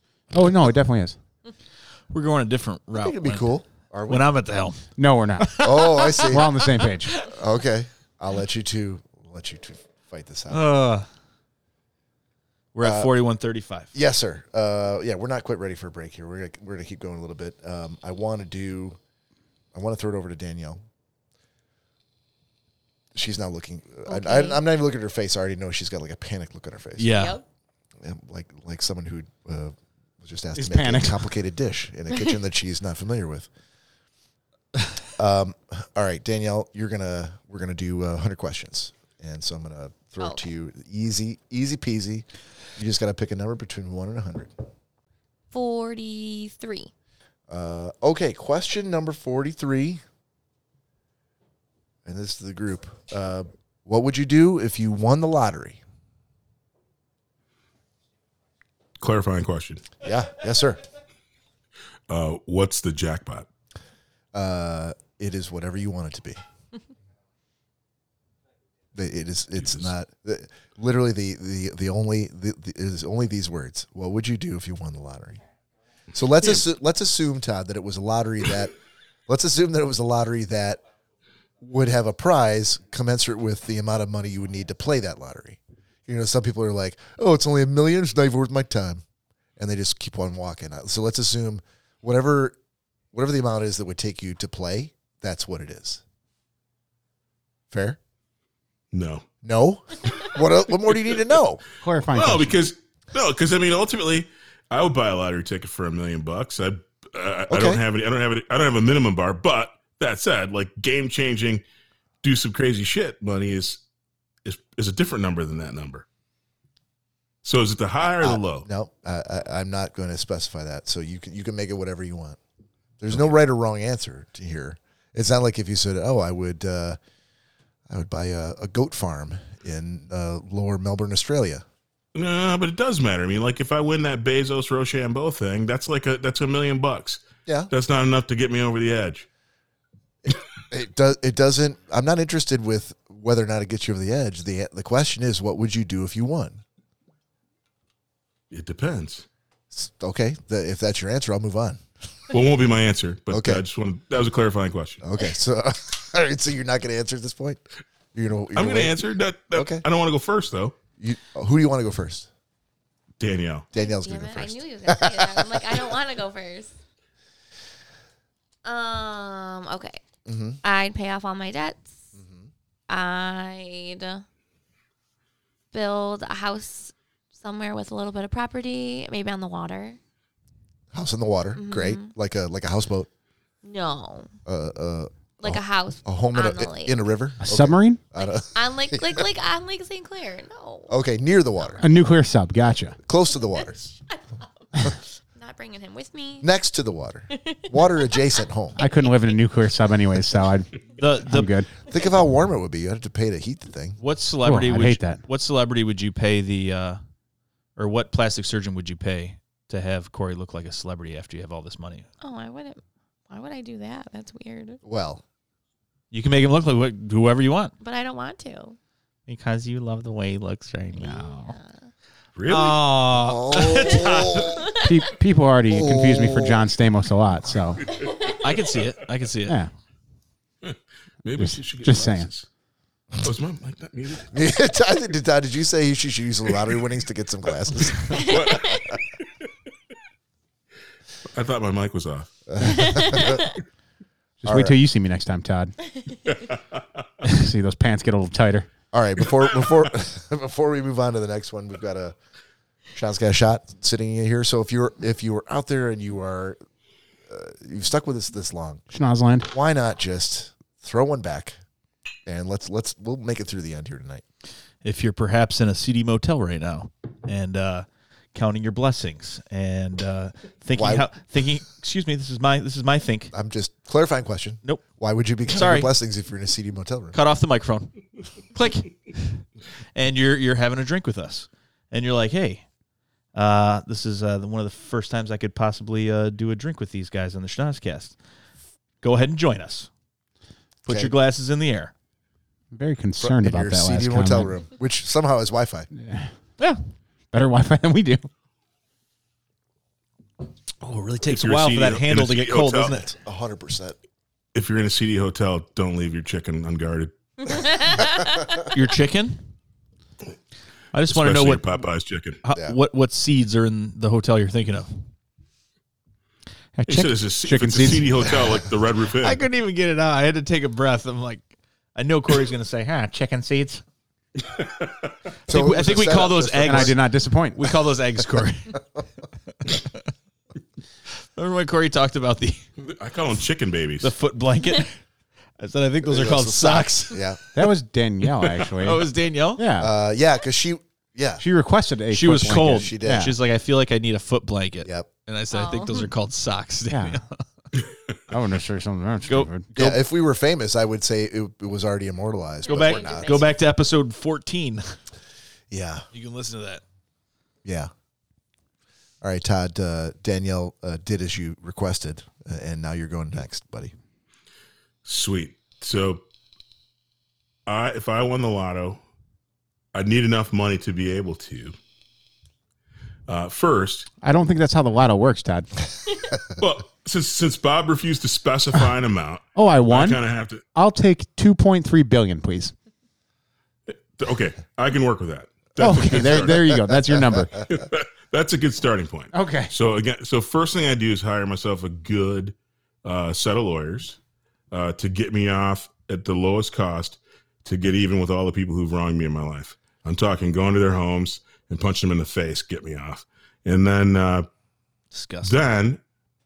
oh no, it definitely is. We're going a different route. I think it'd be when- cool. Are we? When I'm at the helm. No, we're not. Oh, I see. we're on the same page. Okay. I'll let you two let you two fight this out. Uh, we're Uh, at 4135. yes, sir. Uh, yeah, we're not quite ready for a break here. We're gonna, we're gonna keep going a little bit. Um, I want to do. I want to throw it over to Danielle. She's now looking. I, Okay. I, I'm not even looking at her face. I already know she's got like a panic look on her face. Yeah. Yep. Um, like like someone who uh, was just asked Is to make panicked. a complicated dish in a kitchen that she's not familiar with. Um, all right, Danielle, you're gonna we're gonna do uh, hundred questions, and so I'm gonna throw it to Okay. you, easy easy peasy. You just gotta pick a number between one and hundred. 43. Uh, okay, question number forty three, and this is the group. Uh, what would you do if you won the lottery? Clarifying question. Yeah, yes, sir. Uh, what's the jackpot? Uh, it is whatever you want it to be. It is. It's not. the- Literally, the the the only the, the, it is only these words. What would you do if you won the lottery? So let's assu- let's assume Todd that it was a lottery that let's assume that it was a lottery that would have a prize commensurate with the amount of money you would need to play that lottery. You know, some people are like, "Oh, it's only a million. It's not even worth my time," and they just keep on walking. Uh, So let's assume whatever whatever the amount is that would take you to play, that's what it is. Fair? No. No. what el what more do you need to know? Clarifying. Well, question. because no, because I mean, ultimately, I would buy a lottery ticket for a million bucks. I, I, I don't Okay. have any. I don't have any. I don't have a minimum bar. But that said, like game changing, do some crazy shit. Money is is is a different number than that number. So is it the high or the Uh, low? No, I, I, I'm not going to specify that. So you can you can make it whatever you want. There's no right or wrong answer to here. It's not like if you said, "Oh, I would, uh, I would buy a, a goat farm in uh, Lower Melbourne, Australia." No, but it does matter. I mean, like if I win that Bezos Rochambeau thing, that's like a that's a million bucks. Yeah, That's not enough to get me over the edge. it does. It doesn't. I'm not interested with whether or not it gets you over the edge. the The question is, what would you do if you won? It depends. S- Okay, the, if that's your answer, I'll move on. Well, it won't be my answer, but Okay. I just want that was a clarifying question. Okay, so all right, so you're not going to answer at this point. You're gonna. You're I'm going to wait. answer. That, that- Okay. I don't want to go first though. You, who do you want to go first? Danielle. Danielle's going Damn to go it, first. I knew you was gonna say that. I'm like, I don't want to go first. Um. Okay. Mhm. I'd pay off all my debts. Mm-hmm. I'd build a house somewhere with a little bit of property, maybe on the water. House in the water, Mm-hmm. great. Like a like a houseboat, No, uh, uh, like a house, a home in On the a, lake. in a river. a submarine, I don't- on like like like on Lake St. Clair. No, okay, near the water, a nuclear sub. Gotcha. close to the water, not bringing him with me. next to the water, water adjacent home. I couldn't live in a nuclear sub anyway, so I'd, The the I'm good. Think of how warm it would be. You'd have to pay to heat the thing. what celebrity Oh, I would hate you, that. what celebrity would you pay the uh, or what plastic surgeon would you pay to have Corey look like a celebrity after you have all this money? Oh, I wouldn't. Why would I do that? That's weird. Well, You can make him look like wh- whoever you want But I don't want to. Because you love the way he looks right now. Really? Uh, Uh, Oh, oh, Pe- people already confuse me for John Stamos a lot, so I can see it. I can see it. yeah. Maybe Just- she should get just saying. glasses. Oh, is my mic not muted? Todd, did, Todd, did you say she should use the lottery winnings to get some glasses? I thought my mic was off. Just wait till you see me next time, Todd. see those pants get a little tighter. All right, before before before we move on to the next one, we've got a Sean's got a shot sitting here. So if you're if you were out there and you are uh, you've stuck with us this long, Schnauzland. why not just throw one back and let's let's we'll make it through the end here tonight. If you're perhaps in a seedy motel right now and uh, counting your blessings and uh, thinking Why- how thinking, excuse me, this is my this is my think. I'm just clarifying question. Nope. Why would you be counting Sorry. your blessings if you're in a seedy motel room? cut off the microphone click and you're you're having a drink with us and you're like hey uh, this is uh, the- one of the first times I could possibly uh, do a drink with these guys on the Schnozcast. Go ahead and join us. Put Okay. your glasses in the air. I'm very concerned in about your that last seedy comment. motel room, which somehow is Wi-Fi. Yeah. Better Wi-Fi than we do. Oh, it really takes If a you're while seated for that in a handle to get cold, hotel. doesn't it? hundred percent. If you're in a seedy hotel, don't leave your chicken unguarded. Your chicken. I just want to know especially what your Popeye's chicken. how, Yeah. what what seeds are in the hotel you're thinking of. Yeah, He chick- said it's a, se- if chicken it's a seeds. seedy hotel like the Red Roof Inn. I couldn't even get it out. I had to take a breath. I'm like, I know Corey's going to say, huh, chicken seeds. So it I think we, I was think a we setup call those just eggs. and I did not disappoint. We call those eggs, Corey. Remember when Corey talked about the, I call them chicken babies. the foot blanket? I said, I think those are Yeah, called so socks. Yeah, That was Danielle, actually. Oh, it was Danielle? yeah. uh, yeah, because she, yeah, she requested a She foot was blanket. cold. She did. Yeah. She's like, I feel like I need a foot blanket. yep. And I said, I think Oh. those are called socks, Danielle. Yeah. I wouldn't have said something. That's Go- stupid. Yeah, if we were famous, I would say it, it was already immortalized. Go but we're back not. go back to episode 14. Yeah, You can listen to that. yeah. All right, Todd. Uh, Danielle uh, did as you requested, uh, and now you're going next, buddy. Sweet. So I if I won the lotto, I'd need enough money to be able to. Uh, first, I don't think that's how the lotto works, Todd. well, since since Bob refused to specify an amount, Oh, I I won. kind of have to. I'll take two point three billion, please. Okay, I can work with that. That's, Okay, Oh, there, there you go. That's your number. that's a good starting point. Okay. So again, so first thing I do is hire myself a good uh, set of lawyers uh, to get me off at the lowest cost to get even with all the people who've wronged me in my life. I'm talking going to their homes and punching them in the face, get me off, and then uh, Disgusting. then